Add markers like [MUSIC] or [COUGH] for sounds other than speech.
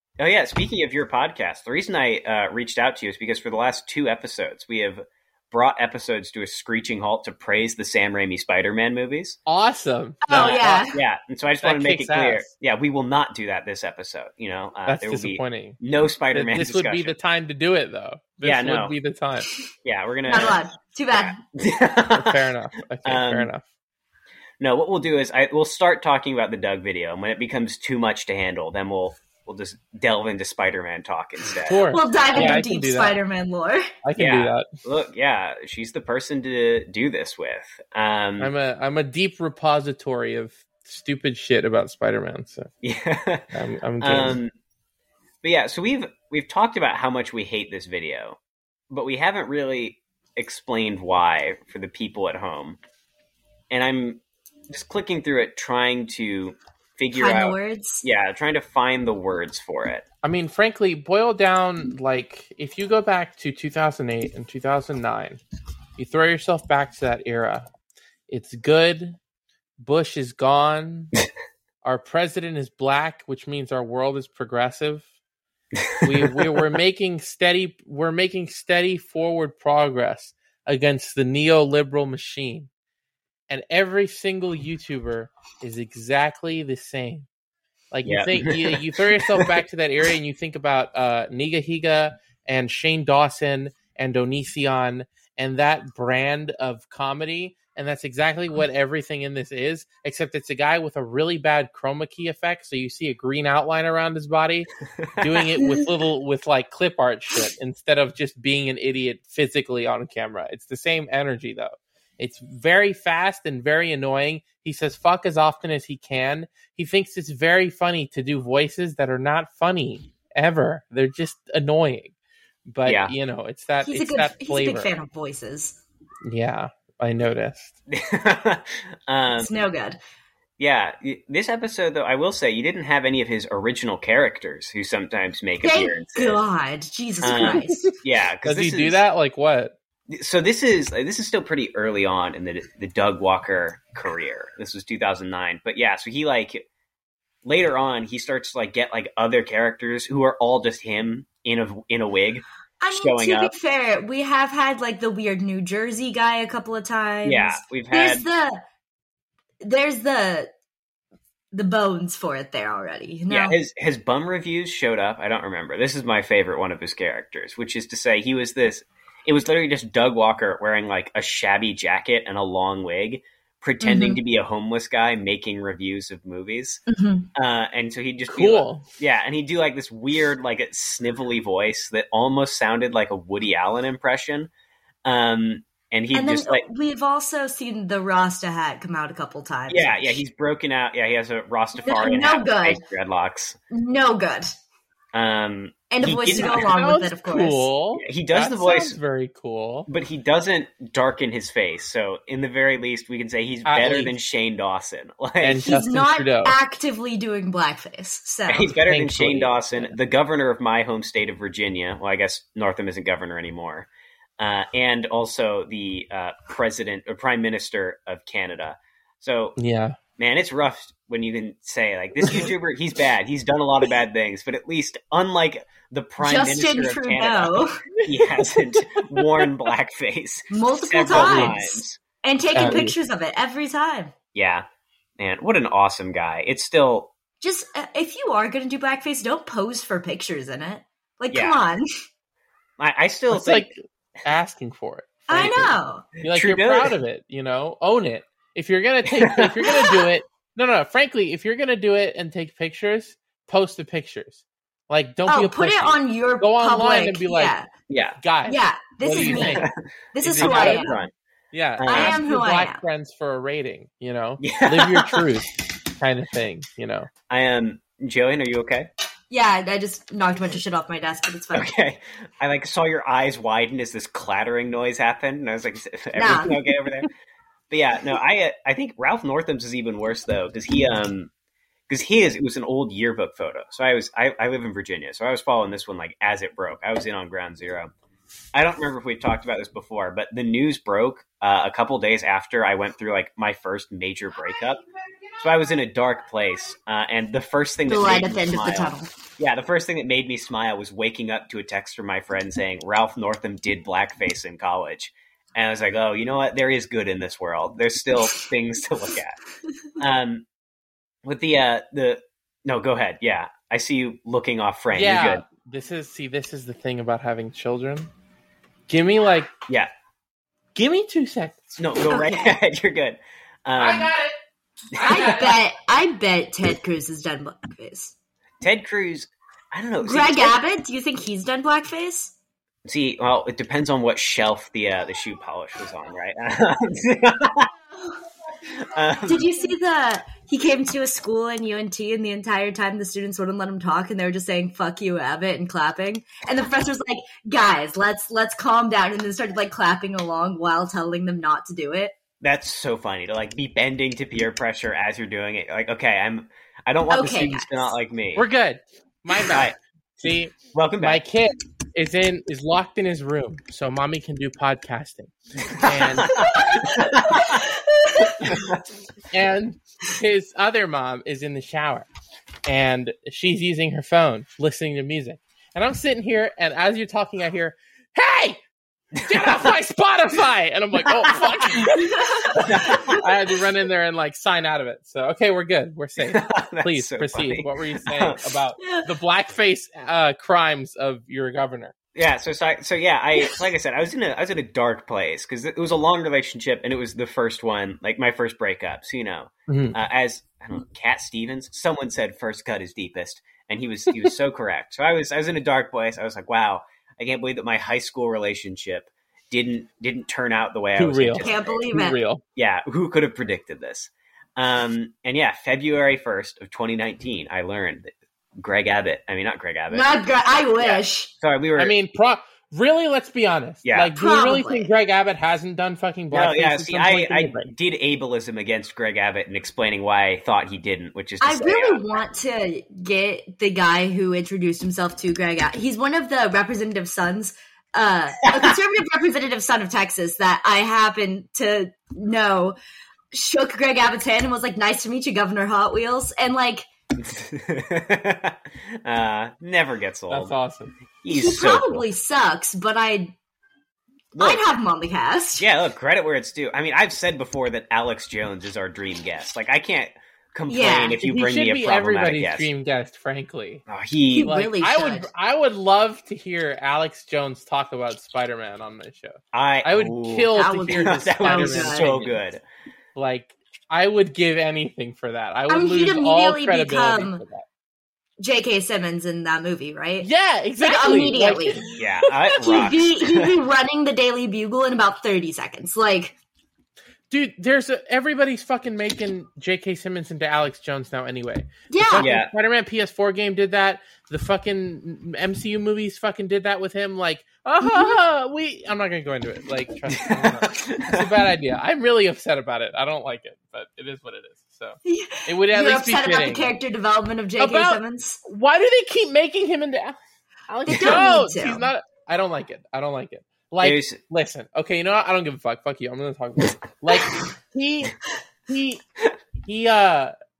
oh yeah, speaking of your podcast, the reason I uh, reached out to you is because for the last two episodes, we have brought episodes to a screeching halt to praise the Sam Raimi Spider-Man [LAUGHS] movies. Awesome. Oh No, yeah. Yeah, and so I just That want to make it kicks clear. ass. Yeah, we will not do that this episode. You know, uh, That's there will be disappointing. no Th- Spider-Man this discussion. would be the time to do it though. This Yeah, would no. be [LAUGHS] the time. yeah, we're Not gonna. allowed. Too bad. [LAUGHS] Fair enough. I think fair Um, enough. No, what we'll do is I we'll start talking about the Doug video, and when it becomes too much to handle, then we'll we'll just delve into Spider-Man talk instead. Sure. We'll dive Yeah, I can into deep do that. Spider-Man lore. I can yeah. do that. Look, yeah, she's the person to do this with. Um, I'm a I'm a deep repository of stupid shit about Spider-Man. So [LAUGHS] Yeah. I'm, I'm doing um, but yeah, so we've we've talked about how much we hate this video, but we haven't really explained why for the people at home. And I'm just clicking through it, trying to figure Find the out. words. Yeah, trying to find the words for it. [LAUGHS] I mean, frankly, boil down like if you go back to 2008 and 2009, you throw yourself back to that era. It's good. Bush [LAUGHS] is gone. our president is black, which means our world is progressive. We, we we're making steady we're making steady forward progress against the neoliberal machine. And every single YouTuber is exactly the same. Like Yeah. you think you, you throw yourself back to that area and you think about uh Niga Higa and Shane Dawson and Onision and that brand of comedy and that's exactly what everything in this is except it's a guy with a really bad chroma key effect so you see a green outline around his body doing it [LAUGHS] with little with like clip art shit instead of just being an idiot physically on camera. It's the same energy though. It's very fast and very annoying. He says fuck as often as he can. He thinks it's very funny to do voices that are not funny ever. They're just annoying. But Yeah. you know, it's that He's a it's good that he's a flavor. big fan of voices. Yeah, I noticed. um, It's no good. yeah, y- this episode though, I will say you didn't have any of his original characters who sometimes make Thank appearances. God. Jesus Um, Christ. Yeah, because Does he do that? Like what? so this is this is still pretty early on in the the Doug Walker career. This was 2009, but yeah, so he like later on he starts to like get like other characters who are all just him in a in a wig. I mean, showing to up. be fair, we have had like the weird New Jersey guy a couple of times. Yeah, we've had There's the there's the the bones for it there already. You know? yeah his his bum reviews showed up. I don't remember. This is my favorite one of his characters, which is to say he was this. It was literally just Doug Walker wearing like a shabby jacket and a long wig, pretending Mm-hmm. to be a homeless guy making reviews of movies. Mhm. Uh, and so he'd just be like, Cool. Yeah, and he'd do like this weird, like snivelly voice that almost sounded like a Woody Allen impression. Um, and he and then just like, we've also seen the Rasta hat come out a couple times. yeah, yeah, he's broken out. Yeah, he has a Rastafarian No hat with good. nice dreadlocks. no good. Um, And a He voice to didn't- [LAUGHS] go along with Sounds it, of course. Cool. he does That the voice, sounds very cool. but he doesn't darken his face. So, in the very least, we can say he's At better least. than Shane Dawson. [LAUGHS] Like, And He's Justin not Trudeau. actively doing blackface. So he's better than Thankfully. Shane Dawson, the governor of my home state of Virginia. Well, I guess Northam isn't governor anymore, uh, and also the uh, president or prime minister of Canada. So, Yeah. man, it's rough when you can say like this YouTuber, he's bad. He's done a lot of bad things, but at least unlike the prime Justin minister of Canada, [LAUGHS] Trudeau he hasn't worn blackface multiple several times. times. And taking Um, pictures of it every time. Yeah, man, what an awesome guy. It's still Just uh, if you are going to do blackface, don't pose for pictures in it. Like, Yeah. come on. [LAUGHS] I, I still It's think like asking for it. I frankly. know. You're like Trudeau- you're proud of it, you know. Own it. If you're gonna take, if you're gonna do [LAUGHS] it, no, no, no. Frankly, if you're gonna do it and take pictures, post the pictures. Like, don't be Oh, a put it pussy. on your Go online public. and be like, yeah, yeah. guys. yeah. This what is do you me. [LAUGHS] think? This Is is it who I better? am. Upfront. Yeah, I ask am your who I black am. friends for a rating. You know, [LAUGHS] Yeah. [LAUGHS] live your truth, kind of thing. You know, I am Jillian. Are you okay? Yeah, I just knocked a bunch of shit off my desk, but it's fine. Okay. I like saw your eyes widen as this clattering noise happened, and I was like, [LAUGHS] "Is everything okay over there?" But yeah, no, I uh, I think Ralph Northam's is even worse though because he um because his it was an old yearbook photo. So I was I, I live in Virginia, so I was following this one like as it broke. I was in on ground zero. I don't remember if we talked about this before, but the news broke uh, a couple days after I went through like my first major breakup. So I was in a dark place, uh, and the first thing [LAUGHS] The that light made at the me end of the smile- tunnel. yeah, the first thing that made me smile was waking up to a text from my friend saying Ralph Northam did blackface in college. And I was like, oh, you know what? There is good in this world. There's still things to look at. Um, with the, uh, the, no, go ahead. Yeah. I see you looking off frame. You're yeah. good. This is see, this is the thing about having children. Give me like, Yeah. give me two seconds. No, go right Okay. ahead. [LAUGHS] You're good. Um, I bet. I bet Ted Cruz has done blackface. Ted Cruz, I don't know. See, Greg Ted- Abbott, do you think he's done blackface? See, well, it depends on what shelf the, uh, the [LAUGHS] shoe polish was on, right? Um, Did you see the he came to a school in UNT, and the entire time the students wouldn't let him talk, and they were just saying "fuck you, Abbott" and clapping. And the professor's like, "Guys, let's let's calm down," and then started like clapping along while telling them not to do it. That's so funny to like be bending to peer pressure as you're doing it. Like, okay, I'm. I don't want the Okay, students to guys. not like me. We're good. My Right. bad. See, Welcome my back. kid is in is locked in his room, so mommy can do podcasting. And and his other mom is in the shower and she's using her phone listening to music and i'm sitting here and as you're talking i hear hey get off my spotify and i'm like oh fuck [LAUGHS] i had to run in there and like sign out of it so okay we're good we're [LAUGHS] safe That's please so funny. proceed what [LAUGHS] were you saying about the blackface uh, crimes of your governor Yeah, so, so I- so yeah, I like I said, I was in a I was in a dark place because it was a long relationship and it was the first one, like my first breakup. So you know, Mhm. uh, as I don't know, Cat Stevens, someone said first cut is deepest, and he was he was [LAUGHS] so correct. So I was I was in a dark place. I was like, wow, I can't believe that my high school relationship didn't didn't turn out the way Too I was. real. anticipating. Can't believe Too it. real Yeah, who could have predicted this? Um, and yeah, February first of 2019, I learned that Greg Abbott. I mean, not Greg Abbott. Not good. I wish. Sorry, we were. i mean pro Really, let's be honest. Yeah. like, do you really Probably. think Greg Abbott hasn't done fucking blackface? No, yeah. at See, some I, point in I his life? did ableism against Greg Abbott in explaining why I thought he didn't, which is to I say, really uh, want to get the guy who introduced himself to Greg. Ab- He's one of the representative sons, uh, [LAUGHS] a conservative representative son of Texas that I happen to know shook Greg Abbott's hand and was like, "Nice to meet you, Governor Hot Wheels." And like, [LAUGHS] uh, never gets old. That's awesome. He's he so cool. probably sucks, but I Look, I'd have him on the cast. yeah, look, credit where it's due. I mean, I've said before that Alex Jones is our dream guest. Like, I can't complain Yeah, if you he bring should me be a problematic everybody's guest. dream guest, frankly. Oh, he, He- Like, really I would, should. I would love to hear Alex Jones talk about Spider Man on this show. I, I would ooh, kill That to would hear be- his [LAUGHS] That would Spider be Man. so Spider-Man good. Like, I would give anything for that. I would I mean, Um, he'd lose all immediately credibility become- for that. J.K. Simmons in that movie, right? Yeah, exactly. Like, immediately. [LAUGHS] [LAUGHS] Yeah, I, He'd rocks. [LAUGHS] be, he'd be running the Daily Bugle in about 30 seconds. Like, dude, there's a, everybody's fucking making J.K. Simmons into Alex Jones now. Anyway, yeah. Yeah. Spider Man PS4 game did that. The fucking MCU movies fucking did that with him. Like, Mm-hmm. oh, we. I'm not gonna go into it. Like, trust me. I'm not. it's a bad idea. I'm really upset about it. I don't like it, but it is what it is. So it would at You're least be upset about the fitting. character development of J.K. About- Simmons? Why do they keep making him into Al- Alex They don't Jones? need to. He's not. I don't like it. I don't like it. Like, There's- listen. Okay, you know what? I don't give a fuck. Fuck you. I'm gonna talk about it. Like, he, he, he. Uh,